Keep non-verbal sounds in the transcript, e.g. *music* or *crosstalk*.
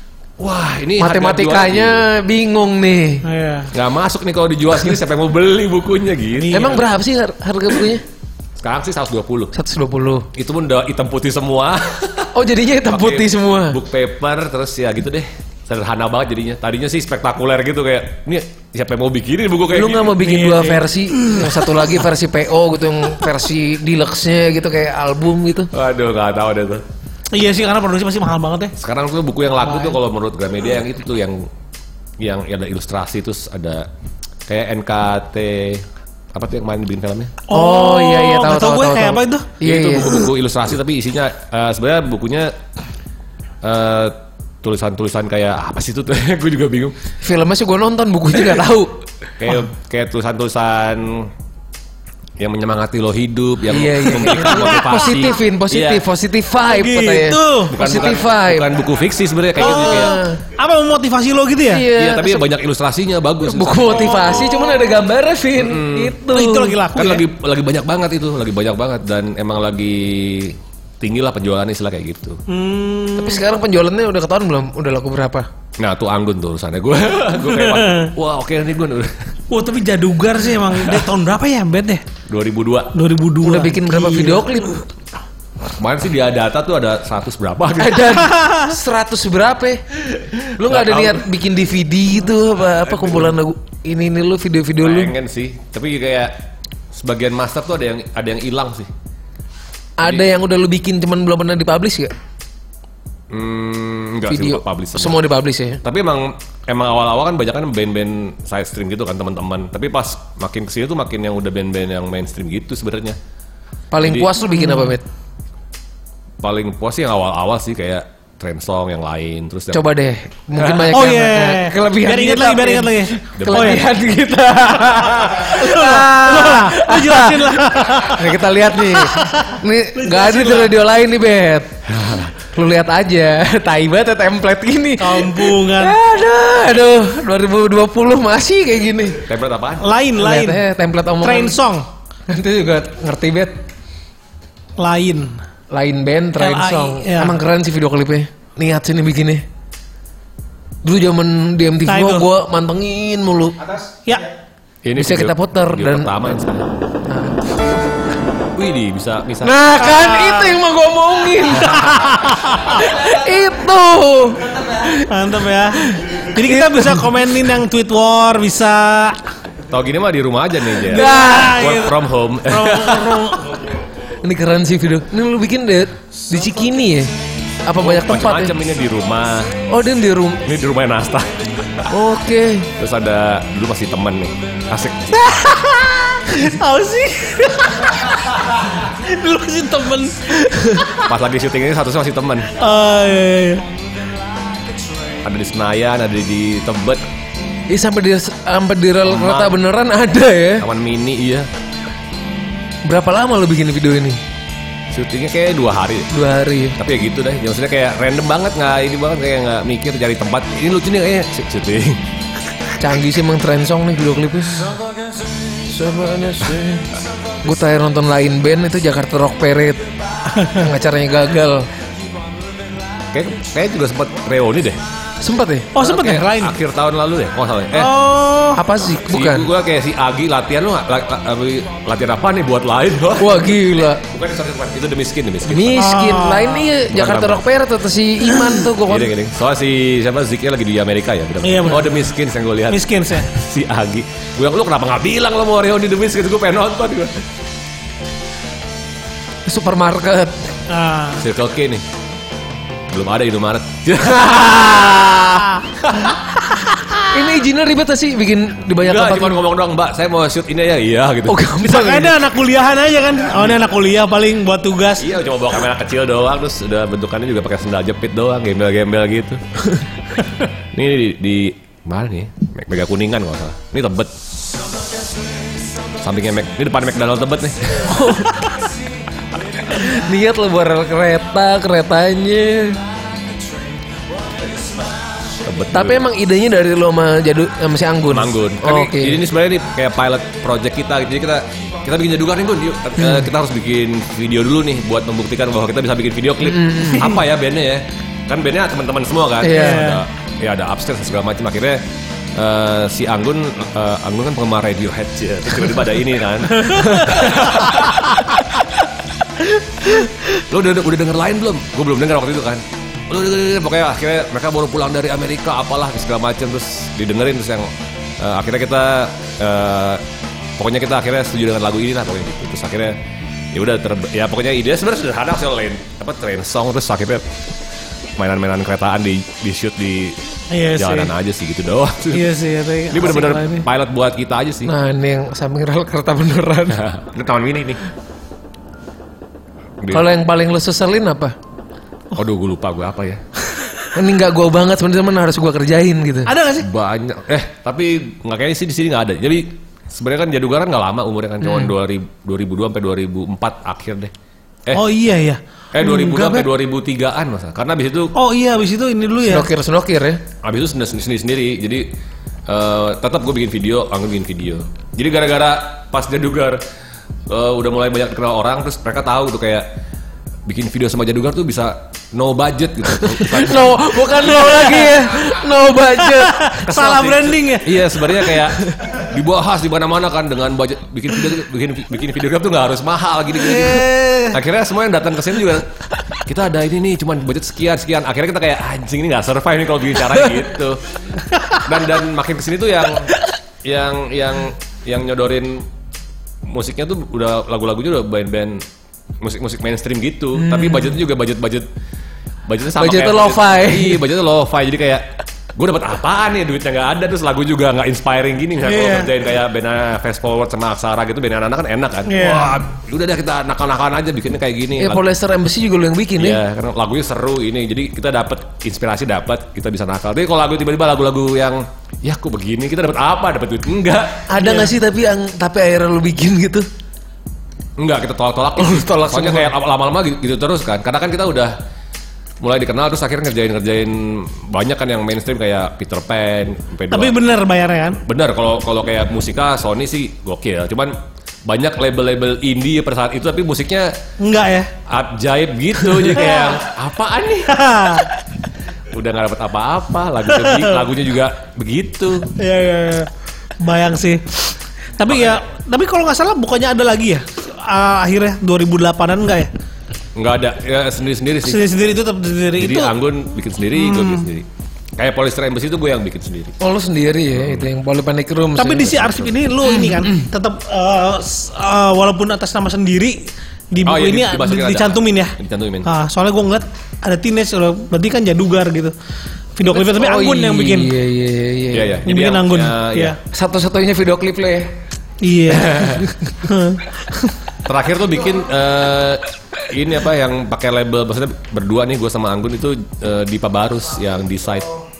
wah ini harga jual Matematikanya bingung nih. Iya. ini nggak masuk nih kalau dijual segini siapa yang mau beli bukunya gitu Iya. Emang berapa sih har- harga *clears throat* bukunya? sekarang sih 120 120. itu pun udah hitam putih semua *laughs* Oh jadinya hitam Pakai putih semua. Book paper terus ya gitu deh. Sederhana banget jadinya. Tadinya sih spektakuler gitu kayak ini siapa yang mau bikinin buku kayak Lu gitu. gini? nggak mau bikin dua versi, yang satu lagi versi PO gitu, yang versi deluxe-nya gitu kayak album gitu. Waduh gak tahu deh tuh. Iya sih karena produksi pasti mahal banget ya. Sekarang tuh buku yang laku tuh kalau menurut Gramedia yang itu tuh yang yang ada ilustrasi terus ada kayak NKT apa tuh yang main bikin filmnya? Oh, iya, iya, tahu, nggak tahu tahu, gue tahu, kayak tahu. apa itu? Iya itu iya. buku-buku ilustrasi tapi isinya eh, sebenarnya bukunya eh, tulisan-tulisan kayak "Ah, apa sih itu *laughs* tuh? Gue juga bingung. Filmnya sih gue nonton, bukunya nggak tahu. kayak kayak tulisan-tulisan yang menyemangati lo hidup, yang Iya iya. memberikan motivasi. Positifin, positif, Iya. positif vibe Gitu. katanya. Bukan, bukan, Positif vibe. Oh, bukan buku fiksi sebenarnya kayak gitu kayak. Ah. Apa memotivasi lo gitu ya? Iya. Iya, tapi banyak ilustrasinya bagus. Buku motivasi, cuman ada gambarnya, Vin. Gitu. Itu. Oh, itu lagi laku kan ya? lagi lagi banyak banget itu, lagi banyak banget dan emang lagi tinggi lah penjualannya istilah kayak gitu. Hmm, Tapi sekarang penjualannya udah ketahuan belum? Udah laku berapa? Nah tuh anggun tuh urusannya *laughs* gue. gue kayak wah oke nih *laughs* gue wah tapi jadugar sih emang. Dia tahun berapa ya bed deh? 2002. 2002. Udah bikin berapa video klip? Kemarin sih dia data tuh ada 100 berapa gitu. Ada 100 berapa? ya? Lu nggak ada Nggak tahu. niat bikin DVD gitu apa apa kumpulan lagu ini ini lu video-video lu Pengen sih, tapi kayak sebagian master tuh ada yang ada yang hilang sih. Ada yang udah lu bikin cuman belum pernah dipublish gak? Hmm, enggak sih Video. lupa publish semua. semua dipublish ya. Tapi emang emang awal-awal kan banyak kan band-band side stream gitu kan teman-teman. Tapi pas makin kesini tuh makin yang udah band-band yang mainstream gitu sebenarnya. Paling Jadi- puas lu bikin apa, Met? Paling puas sih yang awal-awal sih kayak trend song yang lain terus Coba deh, mungkin banyak Oh yang iya. eh, kelebihan Biar kita. ingat lagi, biar Pin. ingat lagi. Oh iya. Kelebihan kita. Lu lah, lu Ah, jelasin lah. Nah, kita lihat nih. Nih nggak ada di radio lain nih, Bet. Lu lihat aja, *laughs* tai banget ya template ini. Kampungan. Eh, Aduh, aduh, 2020 masih kayak gini. template apaan? Lain, lain. Lihat aja template omongan. Train song. Nanti juga ngerti, Bet. Lain. Lain band, train LAI, song. iya. Emang keren sih video klipnya. Niat sini bikinnya. Dulu zaman di MTV Tidal. gue mantengin mulu. Ya. Ini Bisa kita puter video dan- pertama yang sekarang. Wih, di, bisa bisa. Nah kan itu yang mau gue *laughs* omongin. itu. Mantap ya. Jadi kita bisa komenin yang tweet war, bisa Tau gini mah di rumah aja nih Jer. Nah, Work iya. gitu. from home. *laughs* Ini keren sih video. Ini lu bikin deh di Cikini ya. Apa banyak tempat ya? Macam-macam ini di rumah. Oh dan di room. Ini di rumah Nasta. Oke. Terus ada dulu masih temen nih. Asik. Tahu sih. Dulu sih temen. Pas lagi syuting ini statusnya masih temen. Oh, iya, iya. Ada di Senayan, ada di Tebet, Ih sampai di sampai di rel kereta beneran ada ya. Taman Mini, iya. Berapa lama lu bikin video ini? Syutingnya kayak dua hari. Dua hari. Tapi ya gitu deh, ya maksudnya kayak random banget nggak ini banget kayak nggak mikir cari tempat. Ini lucu nih kayaknya Sy- *laughs* syuting. Canggih sih emang tren song nih video klipnya. Gue terakhir nonton lain band itu Jakarta Rock *laughs* Parade. Yang acaranya gagal. Kayak kayak juga sempat reuni deh. Sempat ya? Oh, sempet ya? Kayak Lain. Akhir tahun lalu deh, kalau nggak salah. Eh, Oh, Apa sih? Si Bukan. gue kayak si Agi latihan lu nggak- la- la- la- latihan apa nih buat lain? *laughs* Wah, Oh. Wah gila. Bukan sorry, bukan. itu demi miskin, demi miskin. Iya, Miskin. Ah. Lain nih Jakarta apa? Rock Parade atau si Iman tuh kan gue Gini, gini. Soalnya si siapa Ziknya lagi di Amerika ya. Bener. Iya, bener. oh demi miskin yang gue lihat miskin sih. si Agi. Gue bilang lu kenapa nggak bilang lo mau reuni demi miskin? Gue pengen nonton gue. supermarket. Ah. Circle K nih. Belum ada *laughs* Indomaret. Ini izinnya ribet gak sih bikin di banyak Enggak, tempat? cuma ngomong doang, Mbak. Saya mau shoot ini ya. Iya gitu. Oh gampang. Makanya ini. ada anak kuliahan aja kan. Oh, ini anak kuliah paling buat tugas. Iya, cuma bawa kamera kecil doang terus udah bentukannya juga pakai sendal jepit doang, gembel-gembel *laughs* gitu. ini di, di mana nih? Meg- Mega Kuningan kalau nggak salah. Ini Tebet. Sampingnya Meg. Ini depan McDonald Tebet *laughs* nih. Lihat lo barel kereta, keretanya. Tebet. Tapi emang idenya dari lo sama jadu eh, sama si Anggun. Manggun. Kan Oh, ini- Oke. Jadi ini sebenarnya ini kayak pilot project kita. gitu. Jadi kita kita bikin jadukan nih Gun. Yuk, eh, Hmm. kita harus bikin video dulu nih buat membuktikan bahwa kita bisa bikin video klip. Apa ya bandnya ya? Kan bandnya teman-teman semua kan. Hmm, Iya. Terus Ada, ya ada upstairs dan segala macam. Akhirnya eh, si Anggun, eh, Anggun kan penggemar Radiohead ya. Terus tiba-tiba ada ini kan. *laughs* Lo udah udah denger lain belum? Gue belum denger waktu itu kan. Lo udah- udah- udah- pokoknya akhirnya mereka baru pulang dari Amerika apalah segala macam terus didengerin terus yang eh, akhirnya kita eh, pokoknya kita akhirnya setuju dengan lagu ini lah pokoknya gitu. Terus akhirnya ya udah ter- ya pokoknya ide sebenarnya sederhana sih lain apa train song terus akhirnya mainan-mainan keretaan di di shoot di Iya sih. jalanan aja sih gitu doang. Iya sih, ya, tapi Ini asik lah benar-benar ini. pilot buat kita aja sih. Nah ini yang samping rel kereta beneran. *laughs* Ini tahun ini nih. Di- Kalau yang paling lo seselin apa? Aduh gue lupa gue apa ya. Ini nggak gue banget sebenarnya teman harus gue kerjain gitu. Ada gak sih? banyak eh tapi nggak kayaknya sih di sini nggak ada jadi sebenarnya kan jadugaran nggak lama umurnya kan Hmm. cuma 2000 2002 sampai 2004 akhir deh eh Oh iya ya. eh 2002 Enggak, sampai Bet. 2003an masa karena abis itu Oh iya, abis itu ini dulu ya. Senokir senokir ya. abis itu sendiri sendiri, sendiri. jadi eh, tetap gue bikin video anggun bikin video jadi gara-gara pas jadugar eh, udah mulai banyak dikenal orang terus mereka tahu tuh kayak bikin video sama jadugar tuh bisa no budget *laughs* gitu No, bukan no lagi ya. No budget. Kesel Salah sih. branding ya. Iya sebenarnya kayak dibahas di mana-mana kan dengan budget bikin video bikin bikin videograf tuh nggak harus mahal gini gini. Iya, gini. Eh, Akhirnya semua yang datang ke sini juga kita ada ini nih cuman budget sekian sekian. Akhirnya kita kayak anjing ini nggak survive nih kalau begini caranya gitu. Dan dan makin kesini tuh yang yang yang yang nyodorin musiknya tuh udah lagu-lagunya udah band-band musik-musik mainstream gitu. Tapi budgetnya juga budget-budget budgetnya sama Budgetnya kayak lo-fi. Iya, budgetnya lo-fi jadi kayak gue dapat apaan ya duitnya nggak ada terus lagu juga nggak inspiring gini nggak kalau Iya. kerjain kayak band fast forward sama aksara gitu band anak-anak kan enak kan Iya. wah udah deh kita nakal-nakalan aja bikinnya kayak gini Ya Lagu- Polyester Embassy juga lu yang bikin ya. nih. Iya, karena lagunya seru ini. Jadi kita dapat inspirasi dapat, kita bisa nakal. Tapi kalau lagu tiba-tiba lagu-lagu yang ya aku begini, kita dapat apa? Dapat duit? Enggak. Ada nggak sih tapi yang tapi akhirnya lu bikin gitu? Enggak, kita tolak-tolak. Lu Oh, *laughs* tolak Soalnya semua. kayak lama-lama gitu, gitu terus kan. Karena kan kita udah mulai dikenal terus akhirnya ngerjain-ngerjain banyak kan yang mainstream kayak Peter Pan, MP2. Tapi bener bayarnya kan? benar kalau kalau kayak musika Sony sih gokil. Cuman banyak label-label indie pada saat itu tapi musiknya Enggak ya? *laughs* ajaib gitu jadi kayak *laughs* apaan nih udah nggak dapat apa-apa lagunya *laughs* begi- lagunya juga begitu Iya, iya, iya. Bayang sih. Tapi ya, tapi kalau nggak salah bukannya ada lagi ya? Ah, akhirnya 2008-an enggak ya? nggak ada ya sendiri sendiri sih Sendiri-sendiri itu tetap sendiri jadi itu. Anggun bikin sendiri gue Hmm. bikin sendiri kayak Polyester Embassy itu gue yang bikin sendiri Oh lu sendiri ya itu yang Polypanic Room. Tapi di si arsip ini lu Hmm, ini kan tetap eh, s- eh, walaupun atas nama sendiri di buku Oh, iya, di- ini dimasukin di- ada. dicantumin ya. Dicantumin. Ah, soalnya gue ngeliat ada teenage loh, berarti kan jadugar gitu. Video klipnya tapi Anggun yang bikin. Iya iya iya. iya. Oh Iya, iya. Yang Jadi bikin yang- Anggun. ya, Iya. iya. Satu-satunya video klip lu ya. *laughs* Iya. *laughs* terakhir tuh bikin eh, ini apa yang pakai label maksudnya berdua nih gue sama Anggun itu eh, di Pabarus yang di site